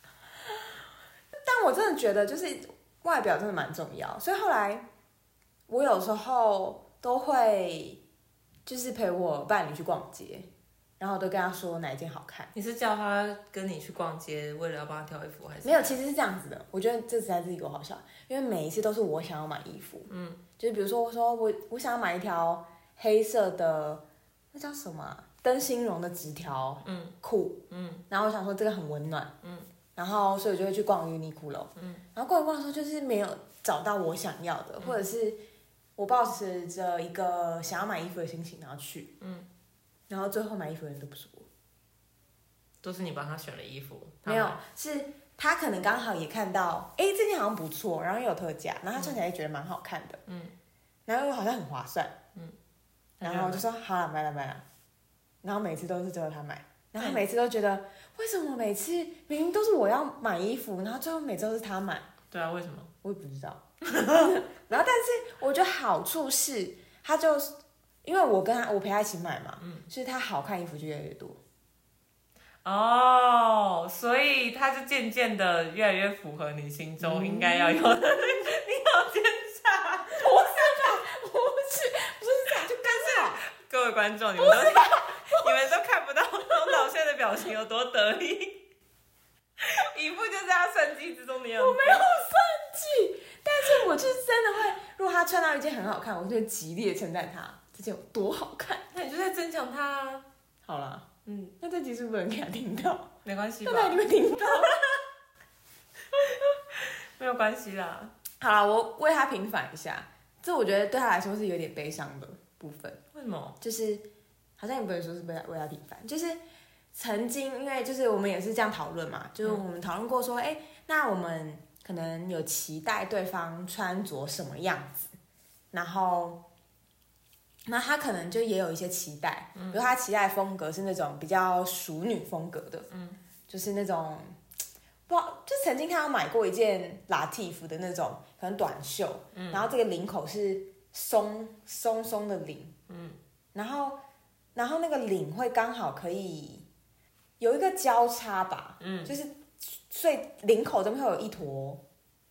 但我真的觉得，就是外表真的蛮重要，所以后来我有时候都会就是陪我伴侣去逛街，然后我都跟他说哪一件好看。你是叫他跟你去逛街，为了要帮他挑衣服，还是没有，其实是这样子的。我觉得这实在是一个好笑，因为每一次都是我想要买衣服，嗯，就是比如说我说我我想要买一条黑色的，那叫什么啊、灯芯绒的直条，嗯，裤，嗯，然后我想说这个很温暖，嗯，然后所以我就会去逛 Uniqlo，嗯，然后逛一逛的时候就是没有找到我想要的，或者是我保持着一个想要买衣服的心情然后去，嗯，然后最后买衣服的人都不是我。都是你帮他选了衣服？没有，是他可能刚好也看到，哎，这件好像不错，然后又有特价，然后他穿起来也觉得蛮好看的，嗯，然后又好像很划算，他然买，后我就说好了，买了买了，然后每次都是最后他买，然后他每次都觉得为什么每次明明都是我要买衣服，然后最后每次都是他买，对啊，为什么？我也不知道。 然后，但是我觉得好处是，他就是因为我跟他我陪他一起买嘛，所以他好看衣服就越来越多。哦，所以他就渐渐的越来越符合你心中应该要有嗯 的。你好奸诈！ 不是不是这样，就刚好。各位观众，你们都 你们都看不到钟导现在的表情有多得意，一副就是他生机之中的样子。我没有生气，但是 我就是真的会，如果他穿到一件很好看，我就会极力的称赞他这件有多好看。那你就在增强他啊，好啦，嗯，那这集是不能给他听到， 没关系他吧？哪里会听到？没有关系啦。好啦，我为他平反一下，这我觉得对他来说是有点悲伤的部分，为什么？就是好像也不能说是为他为他平反，就是。曾经，因为就是我们也是这样讨论嘛，就是我们讨论过说，哎、那我们可能有期待对方穿着什么样子，然后，那他可能就也有一些期待，比如他期待的风格是那种比较熟女风格的，嗯，就是那种不知道，就曾经他有买过一件 Latif 的那种，可能短袖，然后这个领口是松松松的领，嗯，然后然后那个领会刚好可以有一个交叉吧，嗯，就是所以领口这边会有一坨